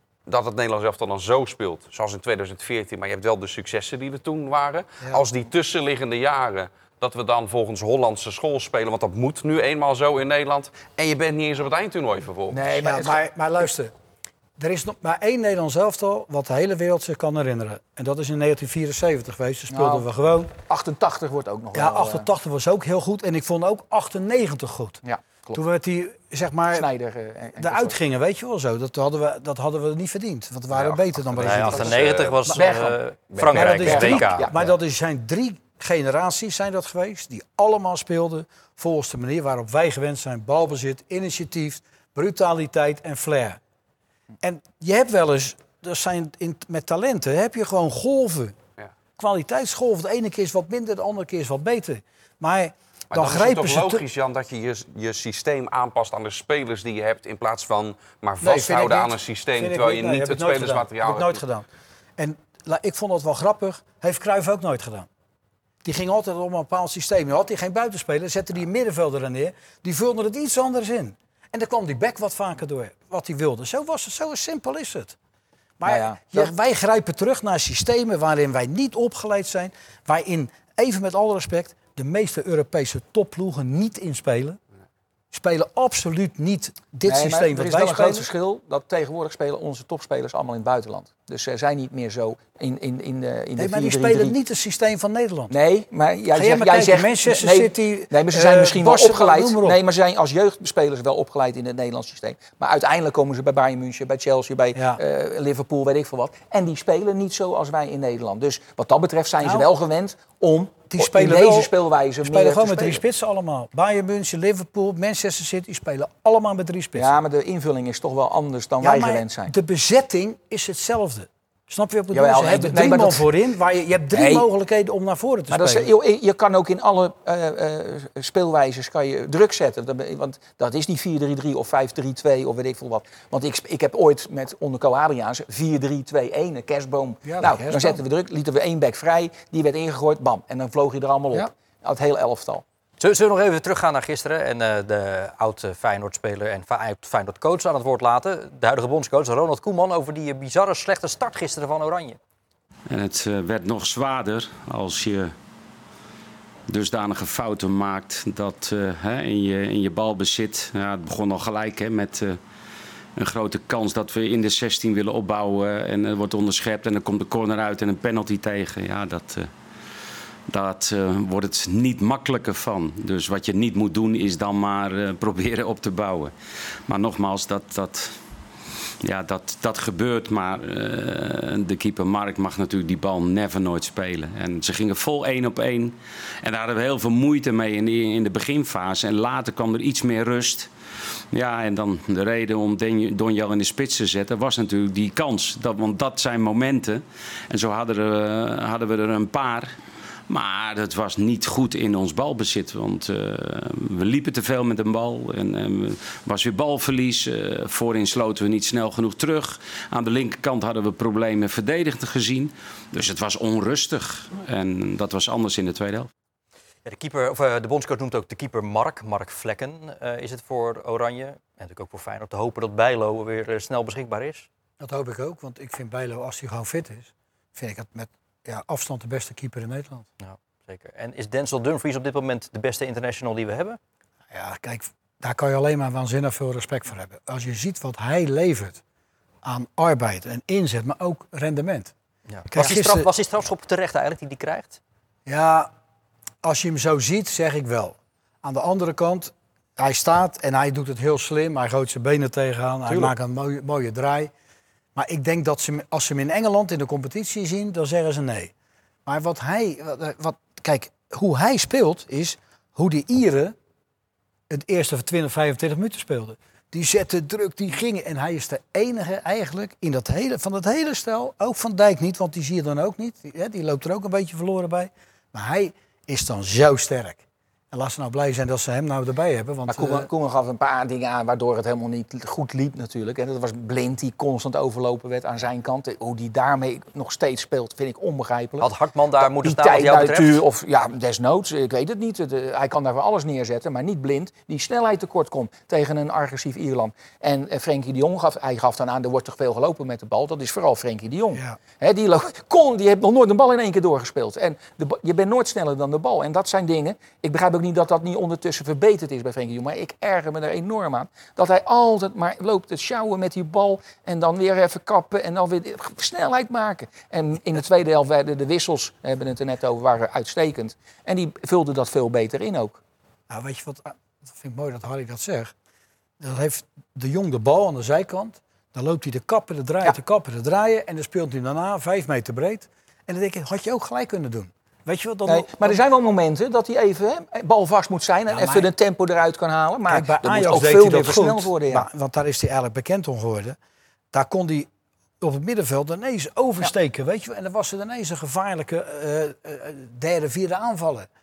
dat het Nederlands elftal dan zo speelt, zoals in 2014. Maar je hebt wel de successen die er toen waren. Als die tussenliggende jaren, dat we dan volgens Hollandse school spelen. Want dat moet nu eenmaal zo in Nederland. En je bent niet eens op het eindtoernooi vervolgens. nee, maar, Ja, het- maar, maar luister, er is nog maar één Nederlands elftal wat de hele wereld zich kan herinneren. En dat is in 1974 geweest. Toen speelden Nou, we gewoon. 88 wordt ook nog Ja, wel... eh, 88 was ook heel goed. En ik vond ook 98 goed. ja. Klopt. Toen we met die, zeg maar, Snijder. eh, eruit gingen, weet je wel zo. Dat hadden we, dat hadden we niet verdiend. Want we waren Ja, beter dan Nee, Brazilië. 98 was eh, Bergkamp. Frankrijk, Maar dat is WK. drie, Ja. maar dat is, zijn drie generaties zijn dat geweest. Die allemaal speelden volgens de manier waarop wij gewend zijn. Balbezit, initiatief, brutaliteit en flair. En je hebt wel eens, dat zijn in, met talenten, heb je gewoon golven. Ja. Kwaliteitsgolven. De ene keer is wat minder, de andere keer is wat beter. Maar, Maar dan dan is het grijpen toch ze... te- logisch, Jan, dat je, je je systeem aanpast aan de spelers die je hebt... in plaats van maar Nee, vasthouden aan niet. een systeem... Vind terwijl je niet het nooit spelersmateriaal gedaan. Heb ik nooit hebt. gedaan. En la- ik vond dat wel grappig. Heeft Cruijff ook nooit gedaan. Die ging altijd op een bepaald systeem. Had hij geen buitenspeler, zette die een middenvelder er neer. Die vulde het iets anders in. En dan kwam die back wat vaker door wat hij wilde. Zo was het, zo simpel is het. Maar Nou ja, je- dat- wij grijpen terug naar systemen waarin wij niet opgeleid zijn. Waarin, even met alle respect, de meeste Europese topploegen niet inspelen. Spelen absoluut niet dit Nee, systeem er wat is wij wel een groot spelen. verschil. Dat tegenwoordig spelen onze topspelers allemaal in het buitenland. Dus ze zijn niet meer zo in, in, in de, in Nee, de maar die 4-3-3. spelen niet het systeem van Nederland. Nee, maar jij, Ga jij zegt, jij zegt Manchester nee, City, Nee, maar ze zijn eh, misschien wel opgeleid. op. Nee, maar ze zijn als jeugdspelers wel opgeleid in het Nederlands systeem. Maar uiteindelijk komen ze bij Bayern München, bij Chelsea, bij Ja. eh, Liverpool, weet ik veel wat. En die spelen niet zo als wij in Nederland. Dus wat dat betreft zijn ze Nou, wel gewend om Die in spelen deze wel- speelwijze spelen gewoon met drie spitsen allemaal. Bayern München, Liverpool, Manchester City spelen allemaal met drie spitsen. Ja, maar de invulling is toch wel anders dan Ja, wij gewend zijn. de bezetting is hetzelfde. Snap je wat ik Jawel, bedoel? Ze nee, hebben nee, drie maar man dat- voorin. Waar je, je hebt drie Nee. mogelijkheden om naar voren te Maar dat is, joh, je kan ook in alle eh, eh, speelwijzes kan je druk zetten. Want dat is niet 4-3-3 of 5-3-2 of weet ik veel wat. Want ik, ik heb ooit met onder Co Adriaans 4-3-2-1, een kerstboom. Ja, nou, kerstboom. dan zetten we druk, lieten we één back vrij. Die werd ingegooid, bam. En dan vloog je er allemaal op. Ja. Het hele elftal. Zullen nog even teruggaan naar gisteren en eh, de oude Feyenoord-speler en Feyenoord-coach aan het woord laten. De huidige bondscoach Ronald Koeman over die eh, bizarre slechte start gisteren van Oranje. En het eh, werd nog zwaarder als je dusdanige fouten maakt dat eh, hè, in, je, in je balbezit. Ja, het begon al gelijk hè, met eh, een grote kans dat we in de 16 willen opbouwen. En er wordt onderschept en dan komt de corner uit en een penalty tegen. Ja, dat, eh, dat eh, wordt het niet makkelijker van. Dus wat je niet moet doen is dan maar eh, proberen op te bouwen. Maar nogmaals, dat, dat, ja, dat, dat gebeurt, maar eh, de keeper Mark mag natuurlijk die bal never nooit spelen. En ze gingen vol één op één. En daar hadden we heel veel moeite mee in de, in de beginfase. En later kwam er iets meer rust. Ja, en dan de reden om Donjel in de spits te zetten was natuurlijk die kans. Dat, want dat zijn momenten. En zo hadden, hadden we er een paar. Maar het was niet goed in ons balbezit. Want eh, we liepen te veel met een bal. En er was weer balverlies. Eh, voorin sloten we niet snel genoeg terug. Aan de linkerkant hadden we problemen verdedigend gezien. Dus het was onrustig. En dat was anders in de tweede helft. Ja, de, keeper, of, eh, de bondscoach noemt ook de keeper Mark, Mark Vlekken eh, is het voor Oranje. En natuurlijk ook voor Feyenoord te hopen dat Bijlo weer snel beschikbaar is. Dat hoop ik ook, want ik vind Bijlo, als hij gewoon fit is, vind ik het met ja, afstand de beste keeper in Nederland. Ja, zeker. En is Denzel Dumfries op dit moment de beste international die we hebben? Ja, kijk, daar kan je alleen maar waanzinnig veel respect voor hebben. Als je ziet wat hij levert aan arbeid en inzet, maar ook rendement. Ja. Kijk, was, die straf, was die strafschop terecht eigenlijk die die krijgt? Ja, als je hem zo ziet, zeg ik wel. Aan de andere kant, hij staat en hij doet het heel slim. Hij gooit zijn benen tegenaan, hij maakt een mooie, mooie draai. Maar ik denk dat ze, als ze hem in Engeland in de competitie zien, dan zeggen ze nee. Maar wat hij, wat, wat, kijk, hoe hij speelt is hoe die Ieren het eerste van 20, 25 minuten speelden. Die zetten druk, die gingen. En hij is de enige eigenlijk in dat hele, van het hele stel. Ook van Dijk niet, want die zie je dan ook niet. Die loopt er ook een beetje verloren bij. Maar hij is dan zo sterk. En laat ze nou blij zijn dat ze hem nou erbij hebben. Want, Maar Koeman, eh, Koeman gaf een paar dingen aan waardoor het helemaal niet goed liep natuurlijk. En dat was Blind die constant overlopen werd aan zijn kant. Hoe die daarmee nog steeds speelt vind ik onbegrijpelijk. Had Hartman daar moeten die staan wat jou of ja, desnoods, ik weet het niet. Eh, hij kan daar voor alles neerzetten, maar niet blind. Die snelheid tekort komt tegen een agressief Ierland. En eh, Frenkie de Jong gaf, hij gaf dan aan, er wordt toch veel gelopen met de bal. Dat is vooral Frenkie de Jong. Ja. Hè, die, kon, die heeft nog nooit een bal in één keer doorgespeeld. En de, je bent nooit sneller dan de bal. En dat zijn dingen. Ik begrijp ook niet dat dat niet ondertussen verbeterd is bij Frenkie. Maar ik erger me er enorm aan. Dat hij altijd maar loopt te sjouwen met die bal. En dan weer even kappen. En dan weer snelheid maken. En in de tweede helft werden de wissels, we hebben het er net over, waren uitstekend. En die vulden dat veel beter in ook. nou, weet je wat, dat vind ik mooi dat Harry dat zegt. Dan heeft de jong de bal aan de zijkant. Dan loopt hij de kappen, de draaien, Ja. de kappen, de draaien. En dan speelt hij daarna vijf meter breed. En dan denk ik, had je ook gelijk kunnen doen. Weet je wat? Dan, Nee, maar er zijn wel momenten dat hij even hè, balvast moet zijn en Ja, even de tempo eruit kan halen. Maar Kijk, bij moet ook veel meer versneld worden. Ja. Maar- want daar is hij eigenlijk bekend om geworden. Daar kon hij op het middenveld ineens oversteken, weet je. En dan was er ineens een gevaarlijke eh, eh, derde, vierde aanvaller.